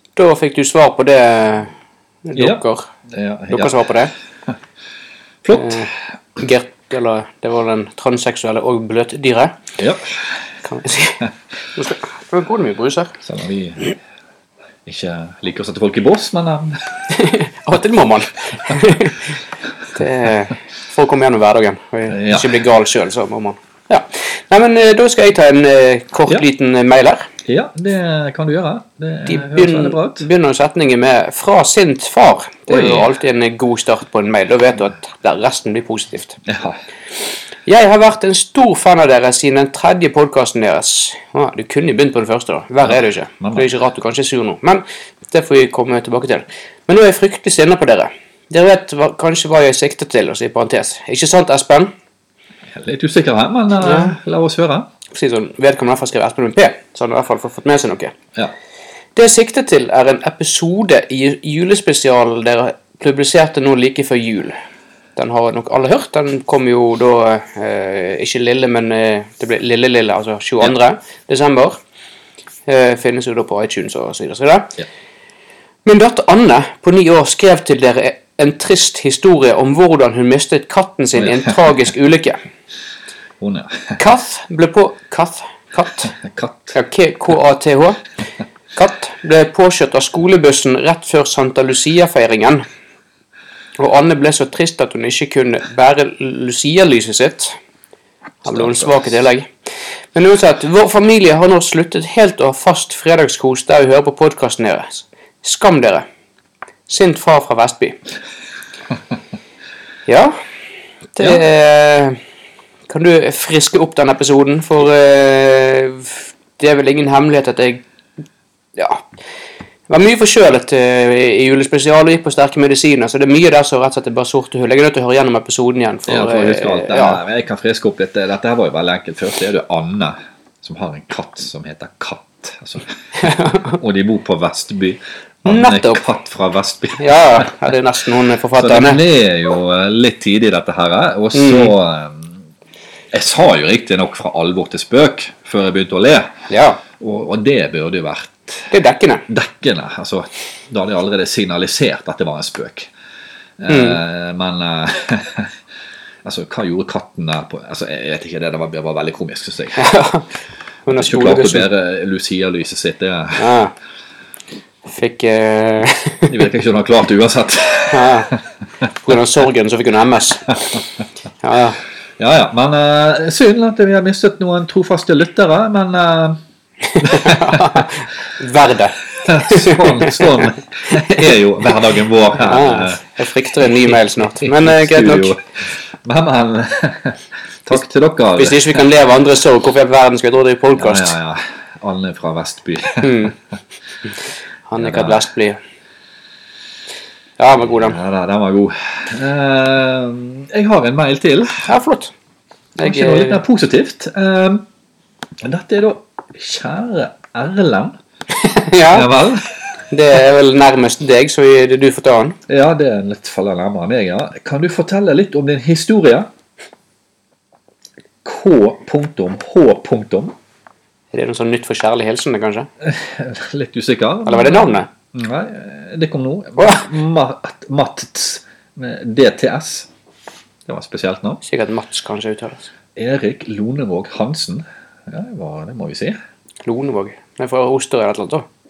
Da fikk du svar på det, Ja. dere. Ja, Dere Eh. ja. svar på det. Flott. Gert, eller det var den transseksuelle og bløtdyret, Ja. kan jeg si. Nå skal- Nå går det mye brus her. Selv om vi ikke liker å sette folk i bås, men eh, Av og til må man. det er for å komme gjennom hverdagen og Ja. ikke bli gal sjøl, så må man. Ja. Nei, men eh, da skal jeg ta en eh, kort Ja. liten eh, mail her. ja, det kan du gjøre. Det De høres veldig bra ut. begynner setningen med 'fra sint far'. Det er jo Oi. alltid en eh, god start på en mail. Da vet du at der resten blir positivt. Ja. Jeg har vært en stor fan av dere siden den tredje podkasten deres. Ah, du kunne jo begynt på den første, da. Verre er det ikke. Nei, nei. Det er ikke rart du kanskje er sur nå. Men det får vi komme tilbake til. Men nå er jeg fryktelig sinna på dere. Dere vet hva, kanskje hva jeg sikter til, altså i parentes. Ikke sant, Espen? Jeg er Litt usikker her, men eh, Ja. la oss høre. Si sånn, Vedkommende har i hvert fall skrevet Espen med P, så han har i hvert fall fått- fått med seg noe. Ja. Det jeg sikter til, er en episode i ju- julespesialen dere publiserte nå like før jul. Den har nok alle hørt. Den kom jo da eh, Ikke lille, men eh, det ble Lille-Lille, altså 22. desember. Eh, finnes jo da på iTunes og så videre. Så videre. Ja. Min datter Anne på ni år skrev til dere en trist historie om hvordan hun mistet katten sin i en tragisk ulykke. Hun er Kath ble på Kath? Katt? katt. Ja, K- K-A-T-H. Katt ble påkjørt av skolebussen rett før Santa Lucia-feiringen. Og Anne ble så trist at hun ikke kunne bære Lucia-lyset sitt. Her ble hun svak i tillegg. Men uansett, vår familie har nå sluttet helt å ha fast fredagskos der vi hører på podkasten deres. Skam dere. Sint far fra Vestby. Ja, det Kan du friske opp den episoden, for eh, det er vel ingen hemmelighet at jeg Ja. Jeg var mye forkjølet eh, i julespesial og gikk på sterke medisiner, så det er mye der som rett og slett er bare sorte hull. Jeg er nødt til å høre gjennom episoden igjen. For, Ja, for å huske alt eh, det ja. her. Jeg kan friske opp litt. Dette her var jo veldig enkelt. Først er det Anne som har en katt som heter Katt. Altså. Og de bor på Vestby. Anne Nettopp. Katt fra Vestby. Ja, ja, det er nesten hun Så den forfatterne. er jo eh, litt tidlig, dette her. eh. Og så eh, Jeg sa jo riktignok fra alvor til spøk før jeg begynte å le, Ja, og, og det burde jo vært det er dekkende. dekkende. Altså, da hadde jeg allerede signalisert at det var en spøk. Eh, Mm. men eh, altså, hva gjorde katten der på altså, Jeg vet ikke, det, det var, det var veldig komisk, syns jeg. Hun har Ikke klarte å skolebussen. bære Lucia-lyset sitt. Det, Ja. Fikk eh, det virker ikke som hun har klart det uansett. ja. På grunn av sorgen så fikk hun MS. Ja, ja. Ja, ja, men eh, Synd at vi har mistet noen trofaste lyttere, men eh, Verd det. sånn, sånn er jo hverdagen vår her. Ja, eh, jeg frykter en ny mail snart. i Men eh, greit studio. nok. Men, men takk til dere. Hvis ikke vi kan leve av andres sorg, hvorfor i all verden skal vi dra det i ja, podkast? ja, ja. Anne fra Vestby. Mm. Han er ikke at verst blir. Ja, men god den. Ja, da, den var god. Eh, jeg har en mail til. Ja, flott. Jeg, Kanskje noe litt eh, mer positivt. Eh, dette er da Kjære Erlend. Ja ja, vel. det er vel nærmest deg, så vi- det er du får ta den. Ja, det er litt faller nærmere meg, ja. Kan du fortelle litt om din historie? K. H. Er det noe sånn nytt for kjærlig hilsen, det, kanskje? Litt usikker. Eller var det navnet? Nei, det kom nå. Åh! Mat- Matts med DTS. Det var et spesielt navn. Sikkert Mats kanskje uttales. Erik Lonevåg Hansen. Ja, det, var, det må vi si. Lonevåg. Det er fra Osterøy eller noe sånt. da.